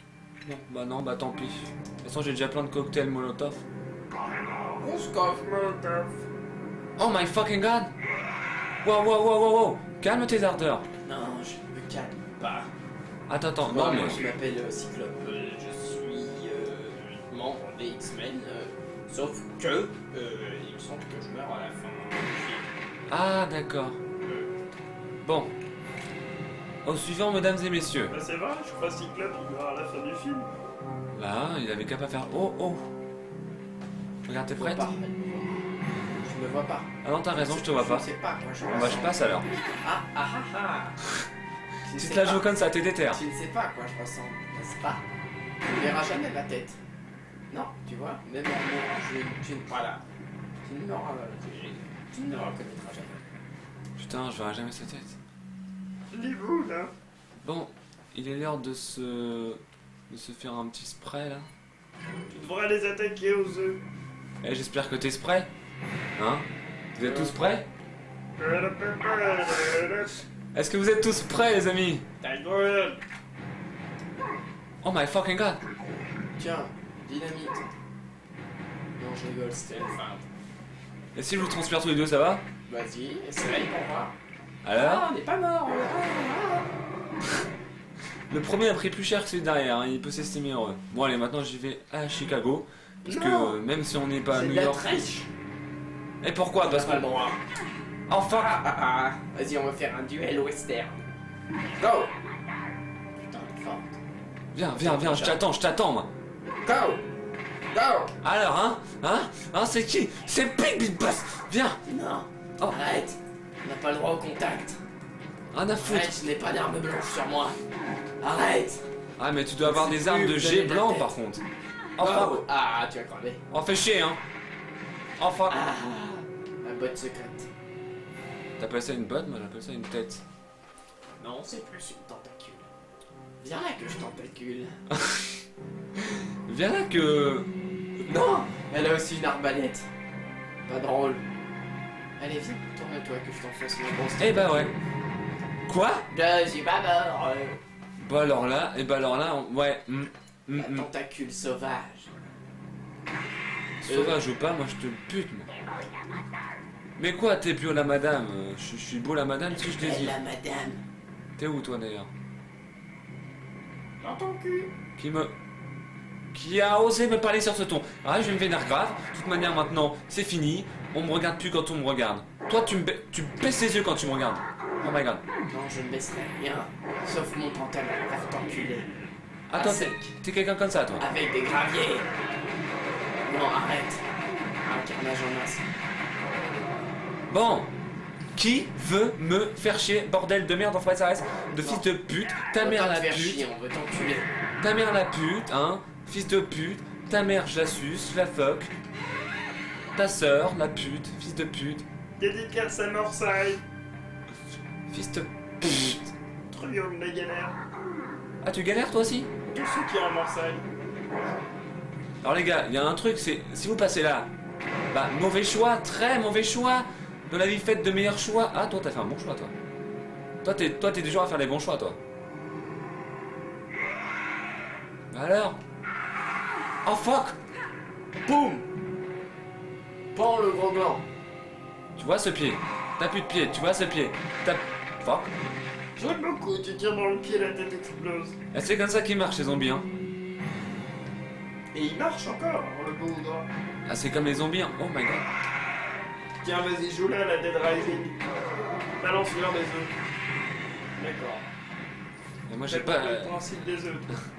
Non, bah non, bah tant pis. De toute façon, j'ai déjà plein de cocktails Molotov. Molotov. Oh my fucking god Wow, wow, wow, wow, wow Calme tes ardeurs. Non, je ne me calme pas. Attends, attends, Moi, non mais... moi, je m'appelle euh, Cyclope. euh, je suis euh, membre des X-Men. euh, sauf que, euh, il me semble que je meurs à la fin du film. Ah, d'accord. Bon. Au suivant, mesdames et messieurs. Bah c'est vrai, je crois Cyclope il meurt à la fin du film. Là, il avait qu'à pas faire... Oh, oh Regarde, t'es Je vois prête pas. Je me vois pas. Ah non, t'as raison, je te vois pas. Je sais pas quoi je bah, je passe alors. Ah ah ah ah Tu te la pas. joues comme ça, t'es déter. Tu ne sais pas quoi je ressens, n'est-ce pas? Tu ne verras jamais ma tête. Non, tu vois, même en mourant, je, tu ne voilà. Tu ne me re- tu- ne reconnaîtras jamais. Putain, je verrai jamais sa tête. Il est où là Bon, il est l'heure de se... de se faire un petit spray, là. Tu devrais les attaquer aux œufs. Eh, j'espère que t'es spray. Hein? Vous êtes tous prêts? Est-ce que vous êtes tous prêts, les amis? Oh my fucking god Tiens, dynamite. Non, je rigole, c'était une feinte. Et si je vous transpire tous les deux, ça va? Vas-y, essaye pour voir. Alors? Ah, on n'est pas mort. ah, Le premier a pris plus cher que celui derrière, hein, il peut s'estimer heureux. Bon allez, maintenant j'y vais à Chicago. Parce que euh, même si on n'est ah. pas à New York... Et pourquoi? Parce que... droit. Ah, ah, ah. Vas-y, on va faire un duel western. Go Putain, forte. Viens, viens, viens, je t'attends, je t'attends moi Go Alors, hein Hein Hein, c'est qui? C'est Big Big Boss Viens Non Oh. Arrête On n'a pas le droit au contact. Rien à foutre Arrête, je n'ai pas d'arme blanche sur moi. Arrête Ah mais tu dois avoir des armes de jet blanc par contre Oh fuck Go Ah, tu as crevé. Oh fais chier hein Oh fuck Ah La botte secrète. T'appelles ça une botte? Moi j'appelle ça une tête. Non, c'est plus une tentacule. Viens là que je tentacule. Viens là que... Non Elle a aussi une arbalète. Pas drôle. Allez, viens, tourne-toi que je t'enfonce mon bon Eh bah ouais Quoi? Je suis pas mort. Bah alors là, et bah alors là, on- ouais... hum, La hum. tentacule sauvage. Sauvage ou pas, moi je te bute moi Mais quoi, t'es beau la madame? Euh, Je suis beau la madame si je Elle désire. la madame. T'es où toi d'ailleurs? Dans ton cul Qui me... Qui a osé me parler sur ce ton Ah, je vais me vénère grave. De toute manière, maintenant, c'est fini. On me regarde plus quand on me regarde. Toi, tu me ba- tu baisses les yeux quand tu me regardes. Oh my god. Non, je ne baisserai rien. Sauf mon pantalon. T'enculer. Attends, t'es quelqu'un comme ça, toi Avec des graviers. Non, arrête. Un carnage en masse. Bon. Qui veut me faire chier, bordel de merde, en ça reste De fils de pute, ta On mère la pute, chier, on veut t'enculer. ta mère la pute, hein Fils de pute, ta mère je la suce, je la fuck. Ta sœur, la pute, fils de pute, Dédicace à Morsay fils de pute. Triangle la galère Ah, tu galères toi aussi Tous ceux qui sont à Marseille Alors les gars, il y a un truc, c'est si vous passez là, bah mauvais choix, très mauvais choix. Dans la vie, faites de meilleurs choix. Ah, toi, t'as fait un bon choix, toi. Toi, t'es, toi, t'es du genre à faire les bons choix, toi. Bah alors? Oh fuck Boum Pan le gros blanc. Tu vois ce pied? T'as plus de pied, tu vois ce pied? T'as... Fuck J'aime beaucoup, tu tires dans le pied, la tête explose. Et c'est comme ça qu'ils marchent, les zombies, hein. Et il marche encore, le beau droit. Ah, c'est comme les zombies, hein. Oh my god. Tiens, vas-y, joue là, la Dead Rising. Balance-leur des œufs. D'accord. Et moi, j'ai pas... le principe des œufs.